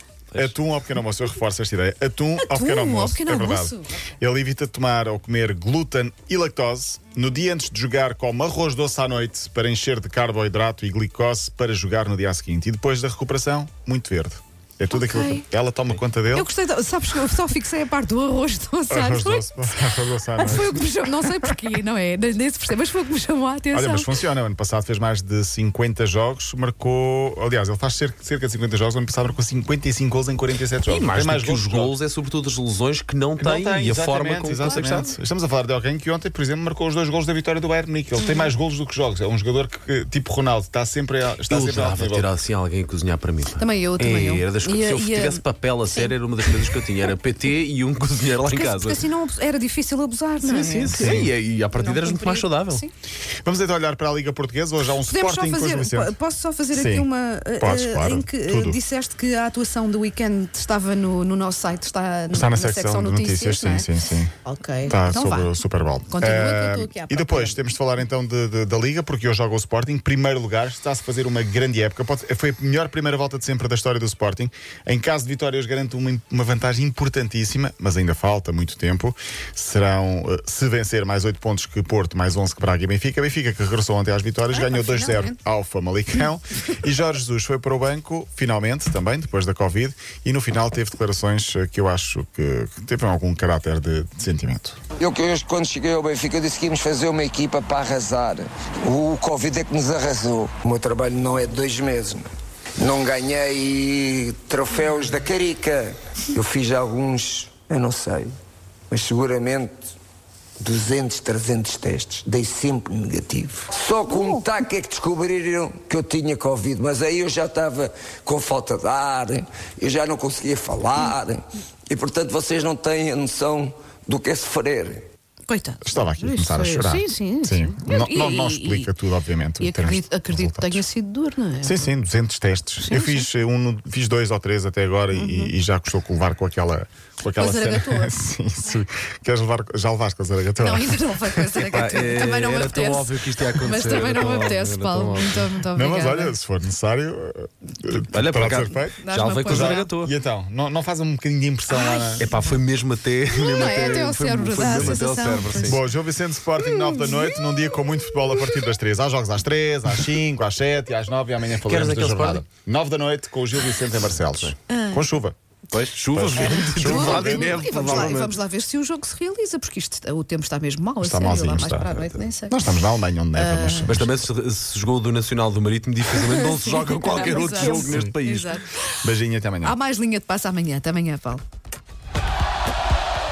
Atum ao pequeno almoço, eu reforço esta ideia. Atum, ao pequeno ao almoço. pequeno é verdade. almoço. Ele evita tomar ou comer glúten e lactose. No dia antes de jogar, come arroz doce à noite para encher de carboidrato e glicose para jogar no dia seguinte. E depois da recuperação, muito verde. É tudo Ok. aquilo que ela toma conta dele. Eu gostei, da- sabes que eu só fixei a parte do arroz doce. à Arroz noite. doce, arroz doce à noite. Foi o que me chamou, não sei porquê, não é? Nem nem se percebe, mas foi o que me chamou a atenção. Olha, mas um funciona. O ano passado fez mais de 50 jogos, marcou. Aliás, ele faz cerca, cerca de 50 jogos. O ano passado marcou 55 gols em 47 jogos. E mais, Tem do que os que gols é sobretudo as lesões que não que tem, não tem, e a exatamente, forma como exatamente. consegue. Estamos a falar de alguém que ontem, por exemplo, marcou os dois gols da vitória do Bayern Munique. Ele tem mais golos do que jogos. É um jogador que, que, tipo Ronaldo, está sempre a, está Eu sempre alto adorava nível. ter assim alguém a cozinhar para mim. pá. Também eu, também Ei, eu. Era E a- das coisas, se eu e a- tivesse papel a sério, era uma das coisas que eu tinha. Era PT e um cozinheiro lá em Porque, casa. porque assim não era difícil abusar, não é? Sim, sim, E, e à partida eras muito mais saudável. Sim. Vamos então olhar para a Liga Portuguesa. Hoje há um Podemos Sporting só com o fazer, Gil Vicente. po- posso só fazer Sim. aqui uma eh, Podes, eh, claro, em que eh, tudo. disseste que a atuação do weekend estava no, no nosso site, está, no- Está na, secção, de notícias, não é? sim, sim, sim. Ok, Está então sobre vá. o Super Bowl. Continua que eu estou Ah, aqui à e procura. depois temos de falar então de- de- da Liga, porque hoje joga o Sporting. Primeiro lugar, está-se a fazer uma grande época. Pode- foi a melhor primeira volta de sempre da história do Sporting. Em caso de vitória, hoje garante uma, uma vantagem importantíssima, mas ainda falta muito tempo. Serão, ah, se vencer, mais 8 pontos que Porto, mais 11 que Braga e Benfica. Benfica, que regressou ontem às vitórias, Ah, ganhou pá, 2-0 finalmente. ao Famalicão. e Jorge Jesus foi para o banco, finalmente, também, depois da Covid. E no final teve declarações ah, que eu acho que, que teve algum caráter de- de sentimento. Eu que hoje, quando cheguei ao Benfica, eu disse que íamos fazer uma equipa para arrasar. O Covid é que nos arrasou. O meu trabalho não é de dois meses. meu. Não ganhei troféus da Carica. Eu fiz alguns, eu não sei, mas seguramente 200, 300 testes. Dei sempre negativo. Só com um taque é que descobriram que eu tinha Covid, mas aí eu já estava com falta de ar, eu já não conseguia falar, e portanto vocês não têm a noção do que é sofrer. Coitado. Estava aqui a Isto começar a foi- chorar. é- Sim, sim. Sim. Não- E- não- não e- explica e- tudo, obviamente, E em termos de acredito, acredito que resultados. tenha sido duro, não é? Sim, sim, 200 testes. eu fiz, eh, um, no- fiz dois ou três até agora e- e, já custou com levar com aquela, com aquela Uhum. Com a cena. zaragatua. sim, sim. Queres levar, já levaste com a zaragatua? Não, ainda não vai acontecer Epá, aqui. é- Também não me era tão apetece. óbvio que isto ia acontecer, Mas também era não me tão apetece, óbvio, era Paulo. tão óbvio. Muito, muito obrigada. Não, mas olha, se for necessário, Olha, para para cá, ser feito. Dá-me já uma levei com a coisa. zaragatua. E então, não, não faz um bocadinho de impressão lá na... Epá, É foi mesmo até. mesmo é até ao foi- cérebro, foi dá a mesmo até ao sensação. cérebro, sim. Bom, Gil Vicente Sporting, 9 da noite, num dia com muito futebol a partir das 3. Há jogos às 3, às 5, às 7 e às 9 e amanhã falaremos da aquele jornada. Sporting? 9 da noite com o Gil Vicente em Barcelos. Ah. Com chuva. Pois, chuva, vento, Chuva, chuva, vento. e neve, E vamos lá, e provavelmente. vamos lá ver se o jogo se realiza, porque isto, o tempo está mesmo mal. a Está sério, malzinho. lá mais Está. para a noite, nem sei. Ah. Nós estamos na Alemanha, onde neva, mas- Mas também se, se jogou o do Nacional do Marítimo, dificilmente não se joga qualquer outro Exato. jogo neste país. é Exato. Beijinho até amanhã. Há mais linha de passo amanhã. Até amanhã, Paulo.